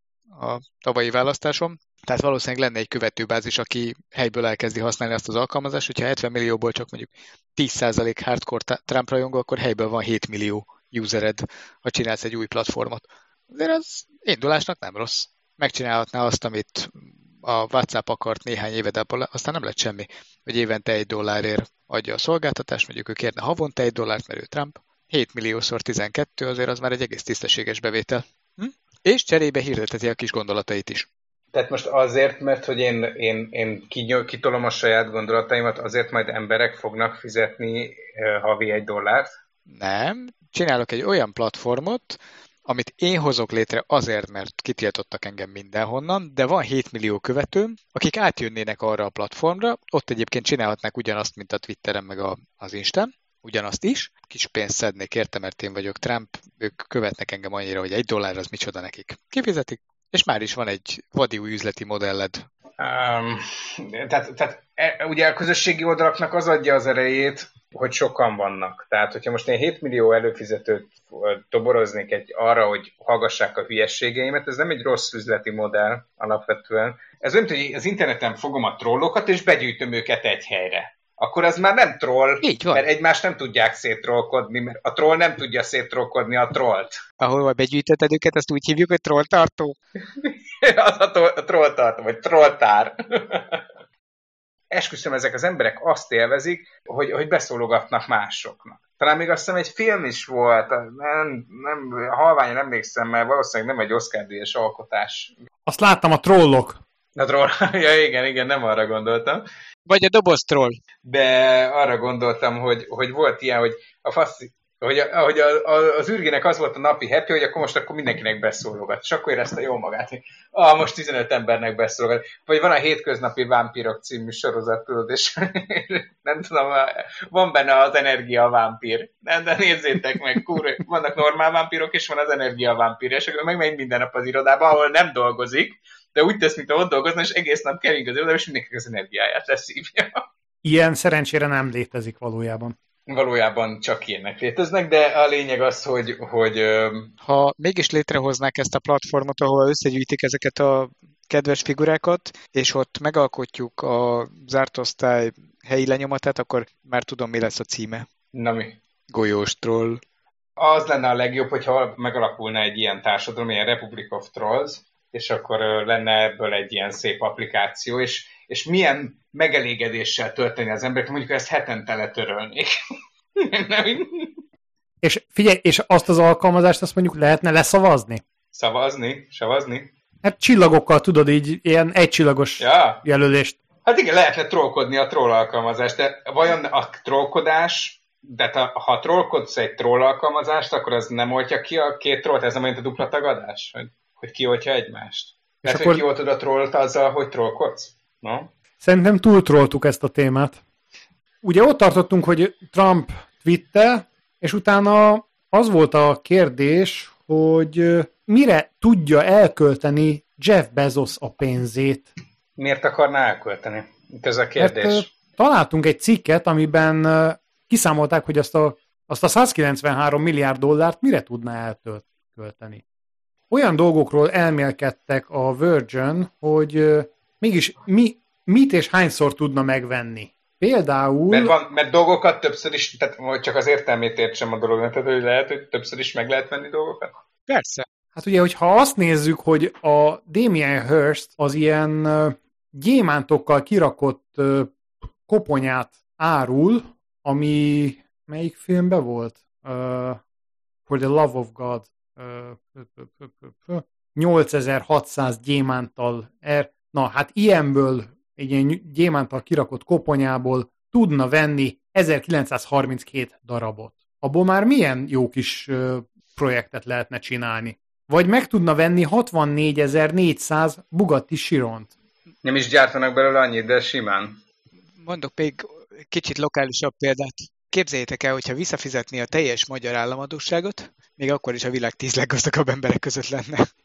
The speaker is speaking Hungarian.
a tavalyi választáson, tehát valószínűleg lenne egy követőbázis, aki helyből elkezdi használni azt az alkalmazást, hogyha 70 millióból csak mondjuk 10% hardcore Trump rajongó, akkor helyből van 7 millió usered, ha csinálsz egy új platformot. Azért az indulásnak nem rossz. Megcsinálhatná azt, amit a WhatsApp akart néhány éve, de aztán nem lett semmi, hogy évente egy dollárért adja a szolgáltatást, mondjuk ő kérne havonta egy dollárt, mert ő Trump. 7 milliószor 12, azért az már egy egész tisztességes bevétel. Hm? És cserébe hirdeteti a kis gondolatait is. Tehát most azért, mert hogy én, én, én kitolom a saját gondolataimat, azért majd emberek fognak fizetni havi egy dollárt? Nem. Csinálok egy olyan platformot, amit én hozok létre azért, mert kitiltottak engem mindenhonnan, de van 7 millió követőm, akik átjönnének arra a platformra, ott egyébként csinálhatnák ugyanazt, mint a Twitteren meg a, az Instán, ugyanazt is, kis pénzt szednék érte, mert én vagyok Trump, ők követnek engem annyira, hogy egy dollár az micsoda nekik. Kifizetik, és már is van egy vadi új üzleti modelled. Um, tehát, tehát e, ugye a közösségi oldalaknak az adja az erejét, hogy sokan vannak. Tehát, hogyha most én 7 millió előfizetőt toboroznék egy arra, hogy hallgassák a hülyességeimet, ez nem egy rossz üzleti modell alapvetően. Ez olyan, hogy az interneten fogom a trollokat, és begyűjtöm őket egy helyre akkor az már nem troll, Így van. mert egymást nem tudják széttrollkodni, mert a troll nem tudja széttrollkodni a trollt. Ahol begyűjtötted őket, azt úgy hívjuk, hogy trolltartó. az a, to- a trolltartó, vagy trolltár. Esküszöm, ezek az emberek azt élvezik, hogy, hogy beszólogatnak másoknak. Talán még azt hiszem egy film is volt, nem, nem, halványan emlékszem, mert valószínűleg nem egy Oscar-díjas alkotás. Azt láttam, a trollok. A troll, ja igen, igen, nem arra gondoltam. Vagy a doboz troll. De arra gondoltam, hogy, hogy volt ilyen, hogy a faszi, Hogy, a, ahogy a, a, az űrgének az volt a napi happy, hogy akkor most akkor mindenkinek beszólogat. És akkor érezte jó magát, hogy ah, most 15 embernek beszólogat. Vagy van a Hétköznapi Vámpírok című sorozat, tudod, és nem tudom, van benne az energia vámpír. De, de nézzétek meg, kur, vannak normál vámpírok, és van az energia vámpír, és akkor megmegy minden nap az irodába, ahol nem dolgozik, de úgy tesz, mint ott dolgozna, és egész nap kering az és mindenki az energiáját leszívja. Ilyen szerencsére nem létezik valójában valójában csak ilyenek léteznek, de a lényeg az, hogy... hogy ha mégis létrehoznák ezt a platformot, ahol összegyűjtik ezeket a kedves figurákat, és ott megalkotjuk a zárt osztály helyi lenyomatát, akkor már tudom, mi lesz a címe. Na mi? Golyós troll. Az lenne a legjobb, hogyha megalakulna egy ilyen társadalom, ilyen Republic of Trolls, és akkor lenne ebből egy ilyen szép applikáció, és, és milyen megelégedéssel tölteni az emberek, mondjuk ezt hetente letörölnék. és figyelj, és azt az alkalmazást azt mondjuk lehetne leszavazni? Szavazni? Szavazni? Hát csillagokkal tudod így, ilyen egycsillagos ja. jelölést. Hát igen, lehetne trollkodni a troll alkalmazást, de vajon a trollkodás, de ta, ha trollkodsz egy troll alkalmazást, akkor az nem oltja ki a két trollt, ez nem olyan a dupla tagadás? Hogy, hogy kioltja egymást? Lehet, akkor... hogy kioltod a trollt azzal, hogy trollkodsz? No? Szerintem túltrolltuk ezt a témát. Ugye ott tartottunk, hogy Trump twitte, és utána az volt a kérdés, hogy mire tudja elkölteni Jeff Bezos a pénzét. Miért akarná elkölteni? Ez a kérdés. Mert, találtunk egy cikket, amiben kiszámolták, hogy azt a, azt a 193 milliárd dollárt mire tudná elkölteni. Olyan dolgokról elmélkedtek a Virgin, hogy mégis mi, mit és hányszor tudna megvenni. Például... Mert, van, mert dolgokat többször is, tehát csak az értelmét értsem a dolognak, tehát hogy lehet, hogy többször is meg lehet venni dolgokat? Persze. Hát ugye, hogyha azt nézzük, hogy a Damien Hirst az ilyen gyémántokkal kirakott koponyát árul, ami melyik filmben volt? Uh, For the Love of God. Uh, 8600 gyémántal er. Na, hát ilyenből egy ilyen gyémántal kirakott koponyából tudna venni 1932 darabot. Abból már milyen jó kis ö, projektet lehetne csinálni. Vagy meg tudna venni 64.400 Bugatti Chiront. Nem is gyártanak belőle annyit, de simán. Mondok még kicsit lokálisabb példát. Képzeljétek el, hogyha visszafizetni a teljes magyar államadóságot, még akkor is a világ tíz leggazdagabb emberek között lenne.